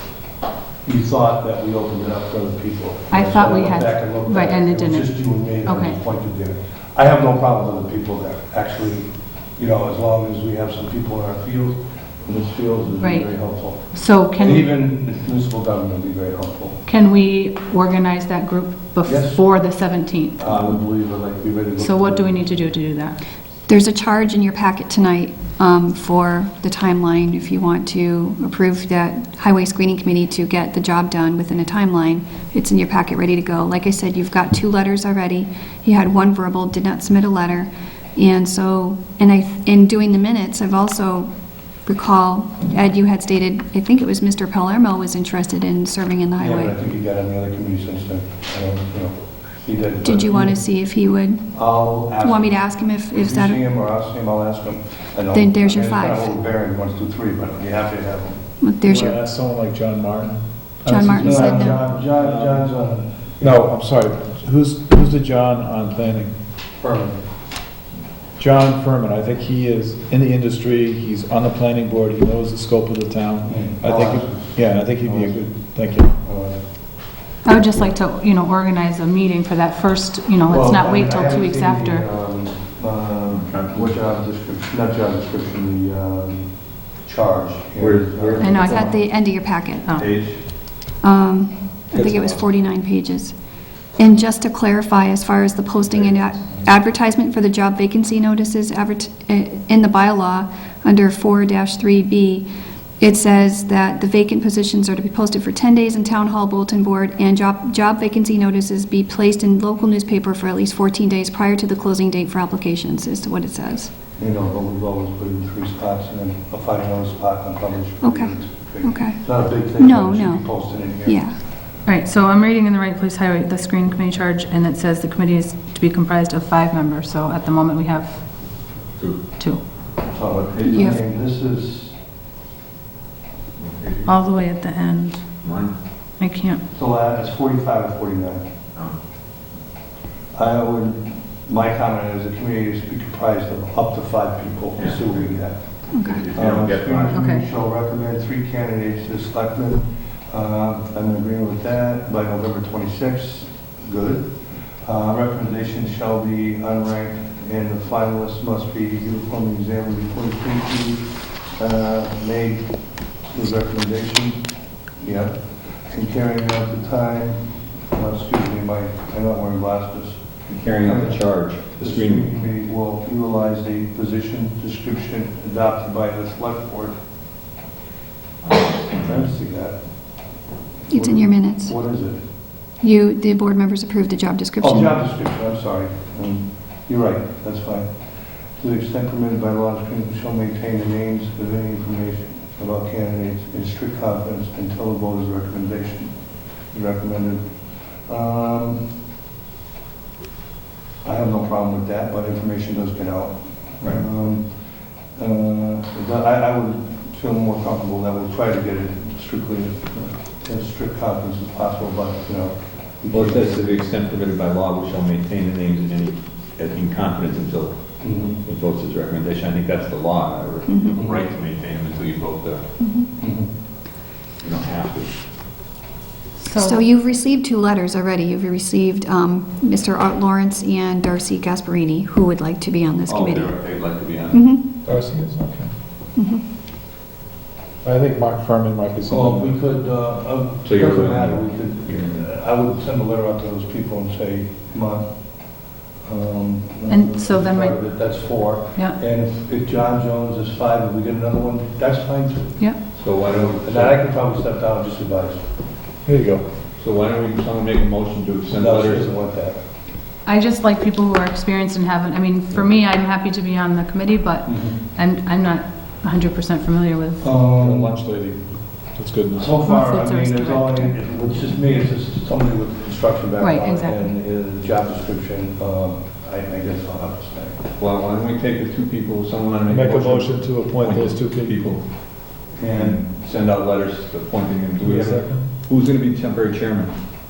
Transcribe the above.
you thought that we opened it up for other people. I thought we So I had- went back and looked at right, and it was didn't. just you and me that Okay. was pointed there. I have no problem with the people there, actually, you know, as long as we have some people in our field, in this field, it would be Right. very helpful. So And can, even the municipal government would be very helpful. can we organize that group before the 17th? I would believe, I'd like, to be ready to. So what do we need to do to do that? There's a charge in your packet tonight um, for the timeline, if you want to approve that Highway Screening Committee to get the job done within a timeline. It's in your packet, ready to go. Like I said, you've got two letters already. You had one verbal, did not submit a letter. And so, and I, in doing the minutes, I've also recall, Ed, you had stated, I think it was Mr. Palermo was interested in serving in the Yeah, but I highway. think he got on the other committee since then. I don't, you know, he did. Did but- you want to see if he would, I'll ask. want me to ask him If if, if you that? see him or I see him, I'll ask him. I know- Then there's your I mean, It's five. kind of overbearing, one, two, three, but I'd be happy to have him. There's You wanna your, ask someone like John Martin? John Martin said No, no. uh, John, John, John's uh, on No, I'm sorry, who's, who's the John on planning? permanent. John Furman, I think he is in the industry, he's on the planning board, he knows the scope of the town. I think, yeah, I think he'd be a good, thank you. Uh, I would just like to, you know, organize a meeting for that first, you know, let's not wait till two weeks uh, after. um, What um, job description, not job description, the um, charge. Where- where- I know, I got the end of your packet. Oh, Page? Um, I think it was 49 pages. And just to clarify, as far as the posting and ad- advertisement for the job vacancy notices advert- eh, in the bylaw, under 4-3B, it says that the vacant positions are to be posted for 10 days in Town Hall Bulletin Board, and job job vacancy notices be placed in local newspaper for at least 14 days prior to the closing date for applications, is what it says. You know, but we've always put in three spots and then a five dollar spot on published. Okay, okay. It's not a big thing. No, but it should no. be posted in here. Yeah. All right, so I'm reading in the right place, highway, the screening committee charge, and it says the committee is to be comprised of five members, so at the moment, we have Two. two, So, it- I You have- mean, this is, all the way at the end. One? I can't, the last, it's forty-five and forty-nine. Oh. I would, my comment is the community is to be comprised of up to five people, Yeah. so we get. If you don't get Uh, five, screening Okay. committee Shall recommend three candidates to the selectmen. Uh, I'm in agreement with that, by November 26th, good. Uh, Recommendations shall be unranked, and the finalists must be uniformly examined before the committee uh, made his recommendation. Yeah, and carrying out the time, uh, excuse me, my, I'm not wearing glasses. carrying out the charge, the The screening. screening committee will utilize the position description adopted by the select board. I don't see that. It's in your minutes. What is it? You, the board members approved the job description. Oh, job description, I'm sorry. Um, You're right, that's fine. To the extent permitted by law, the screening shall maintain the names of any information about candidates in strict confidence until the voter's recommendation is recommended. Um, I have no problem with that, but information does get out. Right. Um, uh, I I would feel more comfortable that we try to get it strictly, uh, as strict confidence as possible, but, you know. we Well, it can't- says to the extent permitted by law, we shall maintain the names in any, in confidence until Mhm. the votes is recommendation. I think that's the law, or Mm-hmm. the right to maintain them until you vote the, Mm-hmm. you don't have to. So you've received two letters already. You've received um, Mr. Art Lawrence and Darcy Gasparini, who would like to be on this Oh, committee. they're- They'd like to be on it. Mhm. Darcy is, okay. Mm-hmm. I think Mark Furman might be Well, if someone. Oh, we could, uh, it So you're doesn't really- matter, we could, I would send a letter out to those people and say, come on. um, And so then we- part of it, That's four. Yeah. And if- if John Jones is five, and we get another one, that's fine too. yeah, So why don't, And then I can probably step down and just advise. Here you go. so why don't we, someone make a motion to send No, she letters? doesn't want that. I just like people who are experienced and haven't, I mean, for me, I'm happy to be on the committee, but Mm-hmm. I'm, I'm not 100% familiar with, The Um, lunch lady, that's good enough. So far, I Food service mean, there's only, director. it's just me, it's just somebody with instruction background. Right, exactly. And uh, job description, um, I I guess I'll have to say. Well, why don't we take the two people, someone wanna Make a motion to appoint those two people. people and send out letters appointing them. Do we have a- second? Who's going to be temporary chairman?